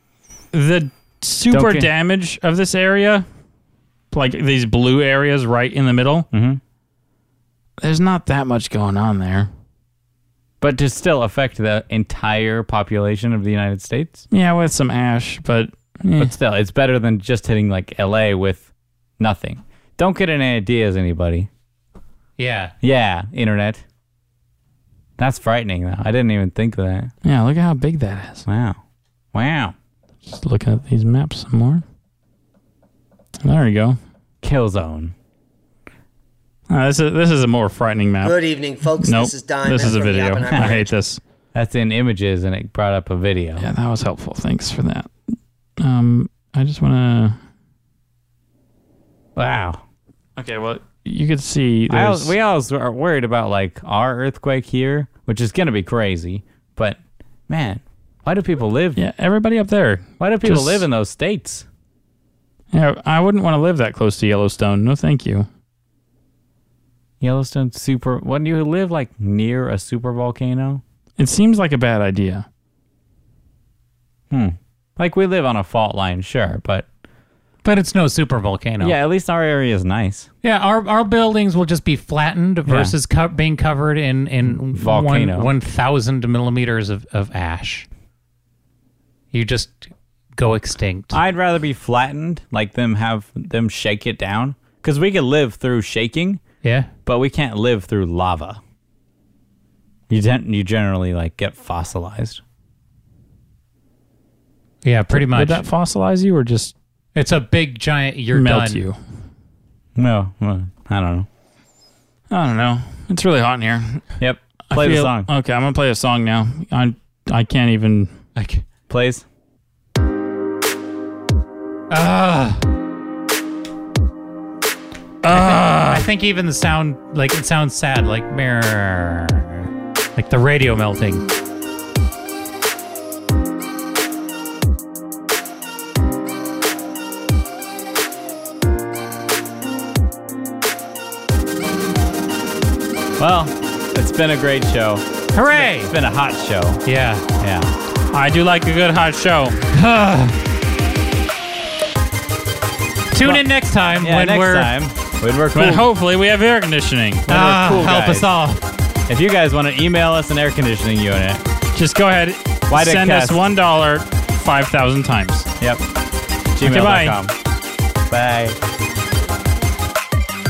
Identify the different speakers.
Speaker 1: the super
Speaker 2: Don't get-
Speaker 1: damage of this area, like these blue areas right in the middle,
Speaker 2: Mhm.
Speaker 1: there's not that much going on there.
Speaker 2: but to still affect the entire population of the United States,
Speaker 1: Yeah, with some ash, but eh.
Speaker 2: but still, it's better than just hitting like L.A. with nothing. Don't get any ideas, anybody.
Speaker 3: yeah,
Speaker 2: Yeah, internet. That's frightening, though. I didn't even think of that.
Speaker 1: yeah, look at how big that is.
Speaker 2: Wow. Wow.
Speaker 1: Just looking at these maps some more. There you go.
Speaker 2: Kill zone.
Speaker 1: Uh, this is this is a more frightening map.
Speaker 4: Good evening, folks.
Speaker 1: nope,
Speaker 4: This is Diamond.
Speaker 1: a
Speaker 4: from the
Speaker 1: video.
Speaker 4: Oppenheimer
Speaker 1: I hate this.
Speaker 2: That's in images, and it brought up a video.
Speaker 1: Yeah, that was helpful. Thanks for that. Um, I just want to.
Speaker 2: Wow.
Speaker 1: Okay, well, you could see.
Speaker 2: I,
Speaker 1: There's,
Speaker 2: al- we always are worried about like our earthquake here, which is gonna be crazy. But man, why do people live?
Speaker 1: Yeah, everybody up there.
Speaker 2: Why do people
Speaker 1: Just-
Speaker 2: live in those states?
Speaker 1: Yeah, I wouldn't want to live that close to Yellowstone. No, thank you.
Speaker 2: Yellowstone super. Wouldn't you live like near a super volcano?
Speaker 1: It seems like a bad idea.
Speaker 2: Like we live on a fault line, sure, but
Speaker 3: but it's no super volcano.
Speaker 2: yeah, at least our area is nice.
Speaker 3: yeah. Our our buildings will just be flattened versus co- being covered in in
Speaker 2: Volcano.
Speaker 3: one thousand millimeters of, of ash. You just go extinct.
Speaker 2: I'd rather be flattened, like them have them shake it down, because we could live through shaking,
Speaker 3: yeah.
Speaker 2: but we can't live through lava. You gen- you generally like get fossilized.
Speaker 3: Yeah, pretty much.
Speaker 1: Would that fossilize you or just
Speaker 3: it's a big giant. You're
Speaker 1: melt
Speaker 3: done.
Speaker 1: you?
Speaker 2: No, well, I don't know.
Speaker 1: I don't know. It's really hot in here.
Speaker 2: Yep,
Speaker 1: I
Speaker 2: play the
Speaker 1: feel-
Speaker 2: song,
Speaker 1: Okay, I'm gonna play a song now. I I can't even.
Speaker 3: Like,
Speaker 2: please.
Speaker 3: ah.
Speaker 1: Ah!
Speaker 3: I think even the sound, like it sounds sad, like mirror, like the radio melting.
Speaker 2: Well, it's been a great show.
Speaker 3: Hooray!
Speaker 2: It's been a hot show.
Speaker 3: Yeah.
Speaker 2: Yeah.
Speaker 1: I do like a good hot show.
Speaker 3: Tune in next time
Speaker 2: Yeah.
Speaker 3: when
Speaker 2: next
Speaker 3: we're.
Speaker 2: time when we're cool.
Speaker 1: But hopefully we have air conditioning.
Speaker 2: when we're
Speaker 3: Ah,
Speaker 2: cool
Speaker 3: help
Speaker 2: guys.
Speaker 3: us all.
Speaker 2: If you guys want to email us an air conditioning unit,
Speaker 1: Just go ahead.
Speaker 2: Why did
Speaker 1: send us
Speaker 2: cast-
Speaker 1: one dollar five thousand times.
Speaker 2: yep.
Speaker 1: bye.
Speaker 2: Gmail.com.